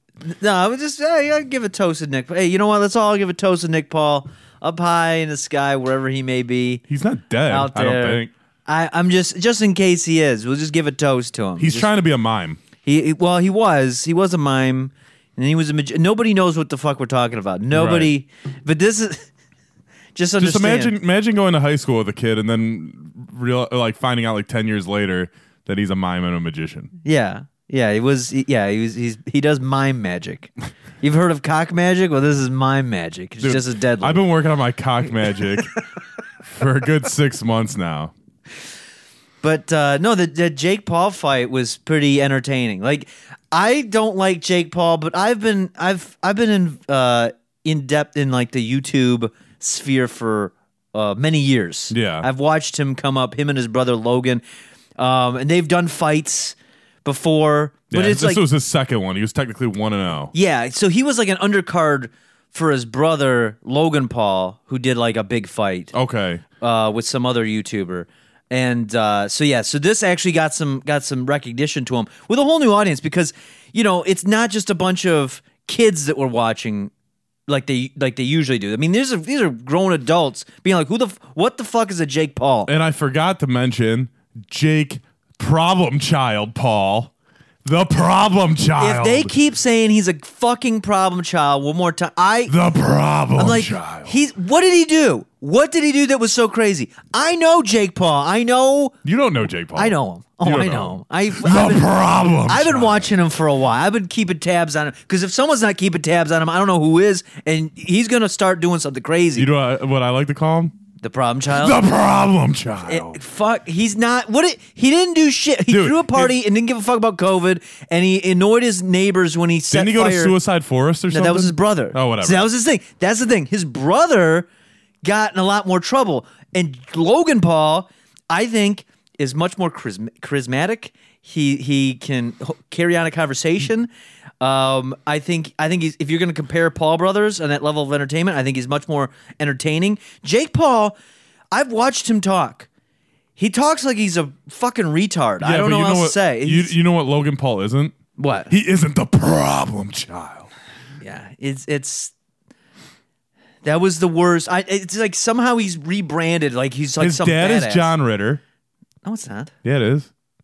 No, I would just hey, I'd give a toast to Nick. Hey, you know what? Let's all give a toast to Nick Paul up high in the sky, wherever he may be he's not dead. out I there. don't think I, am just just in case he is. We'll just give a toast to him. he's Just- trying to be a mime. He he- well, he was he was a mime, and he was a magi- nobody knows what the fuck we're talking about. Nobody, but this is Just just understand. imagine imagine going to high school with a kid and then real like finding out like ten years later that he's a mime and a magician. yeah, yeah. He was he- yeah he was he's he does mime magic. You've heard of cock magic? Well, this is mime magic. It's Dude, just as deadly. I've been working on my cock magic for a good six months now. But uh, no, the, the Jake Paul fight was pretty entertaining. Like I don't like Jake Paul, but I've been I've I've been in uh, in depth in like the YouTube sphere for uh, many years. Yeah. I've watched him come up, him and his brother Logan, um, and they've done fights before. But Yeah, it's this like was his second one. He was technically one and oh. zero. Yeah, so he was like an undercard for his brother Logan Paul, who did like a big fight Okay, uh, with some other YouTuber, and uh, so yeah, so this actually got some got some recognition to him with a whole new audience because you know it's not just a bunch of kids that were watching like they like they usually do. I mean, these are these are grown adults being like, who the f- what the fuck is a Jake Paul? and I forgot to mention Jake Problem Child Paul, the Problem Child. If they keep saying he's a fucking problem child one more time, I the Problem I'm like, Child. he's what did he do? What did he do that was so crazy? I know Jake Paul. I know. you don't know Jake Paul. I know him. Oh, You don't I know know him. him. I, The I've been, Problem. I've been Child. watching him for a while. I've been keeping tabs on him because if someone's not keeping tabs on him, I don't know who is, and he's gonna start doing something crazy. You know what I- what I like to call him? the problem child. The Problem Child. Oh. It- fuck, he's not. What it, he didn't do shit. He Dude, threw a party and didn't give a fuck about COVID, and he annoyed his neighbors when he set Didn't he go to fire- Suicide Forest or No, something? that was his brother. Oh, whatever. So that was his thing. That's the thing. His brother got in a lot more trouble, and Logan Paul, I think, is much more charism- charismatic. He he can h- carry on a conversation. Um, I think I think he's, if you're going to compare Paul brothers and that level of entertainment, I think he's much more entertaining. Jake Paul, I've watched him talk. He talks like he's a fucking retard. I Yeah, don't but know you what else what, to say. You, He's- you know what Logan Paul isn't? what? He isn't the problem child. Yeah, it's it's that was the worst. I it's like somehow he's rebranded. Like he's like His some dad badass. is John Ritter. No, it's not. Yeah, it is.